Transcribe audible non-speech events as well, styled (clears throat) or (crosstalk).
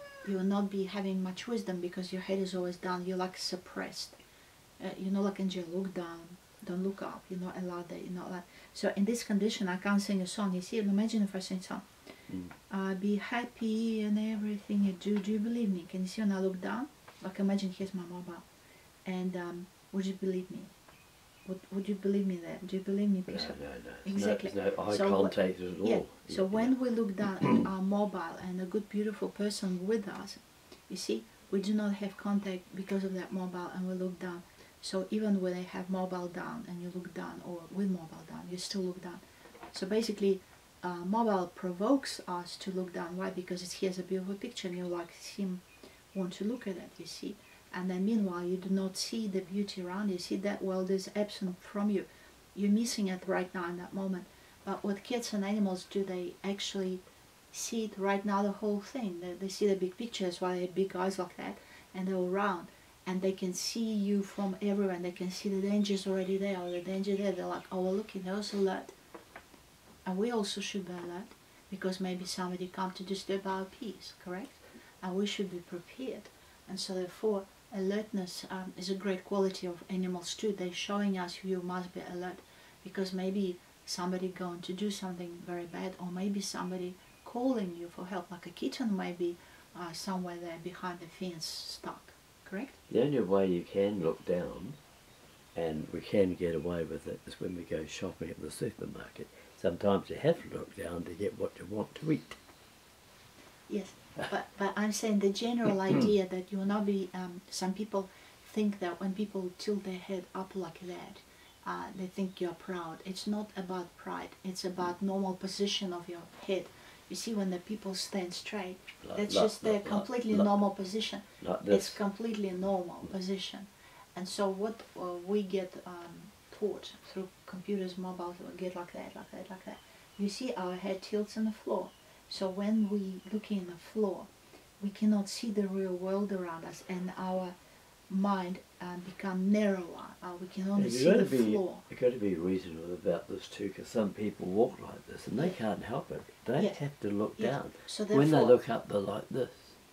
you will not be having much wisdom because your head is always down. You're like suppressed. Uh, you know, like in jail, look down, don't look up. You're not allowed that. You're not allowed. So in this condition, I can't sing a song. You see, imagine if I sing a song Mm. uh, be happy and everything you do. Do you believe me? Can you see when I look down? Like imagine here's my mobile, and um, would you believe me? Would Would you believe me there? Do you believe me, No, Bishop? no, no. There's Exactly. No, no eye So contact at all. Yeah. So Yeah, when we look down at our mobile and a good, beautiful person with us, you see, we do not have contact because of that mobile, and we look down. So even when I have mobile down and you look down, or with mobile down, you still look down. So basically, uh, mobile provokes us to look down. Why? Because it here's a beautiful picture, and you like him want to look at it. You see, and then meanwhile you do not see the beauty around you. See that world is absent from you. You're missing it right now in that moment. But what kids and animals do, they actually see it right now, the whole thing. They, they see the big picture. That's why they have big eyes like that, and they're all. And they can see you from everywhere, and they can see the dangers already there, or the danger there. They're like, oh, well, look, they're also alert. And we also should be alert, because maybe somebody come to disturb our peace, correct? And we should be prepared. And so therefore, alertness um, is a great quality of animals too. They're showing us you must be alert, because maybe somebody going to do something very bad, or maybe somebody calling you for help, like a kitten maybe uh, somewhere there behind the fence stuck, correct? The only way you can look down, and we can get away with it, is when we go shopping at the supermarket. Sometimes you have to look down to get what you want to eat. Yes, but but I'm saying the general (clears throat) idea that you will not be. Um, some people think that when people tilt their head up like that, uh, they think you're proud. It's not about pride. It's about normal position of your head. You see, when the people stand straight, Like- that's like- just their like- completely normal position. It's completely normal position. And so what uh, we get um, taught through computers, mobiles, get like that, like that, like that. You see our head tilts on the floor. So when we look in the floor, we cannot see the real world around us and our mind um, become narrower. Uh, we can only see the be, floor. you've got to be reasonable about this too, because some people walk like this and they can't help it. They have to look down. So When they look up, they're like this.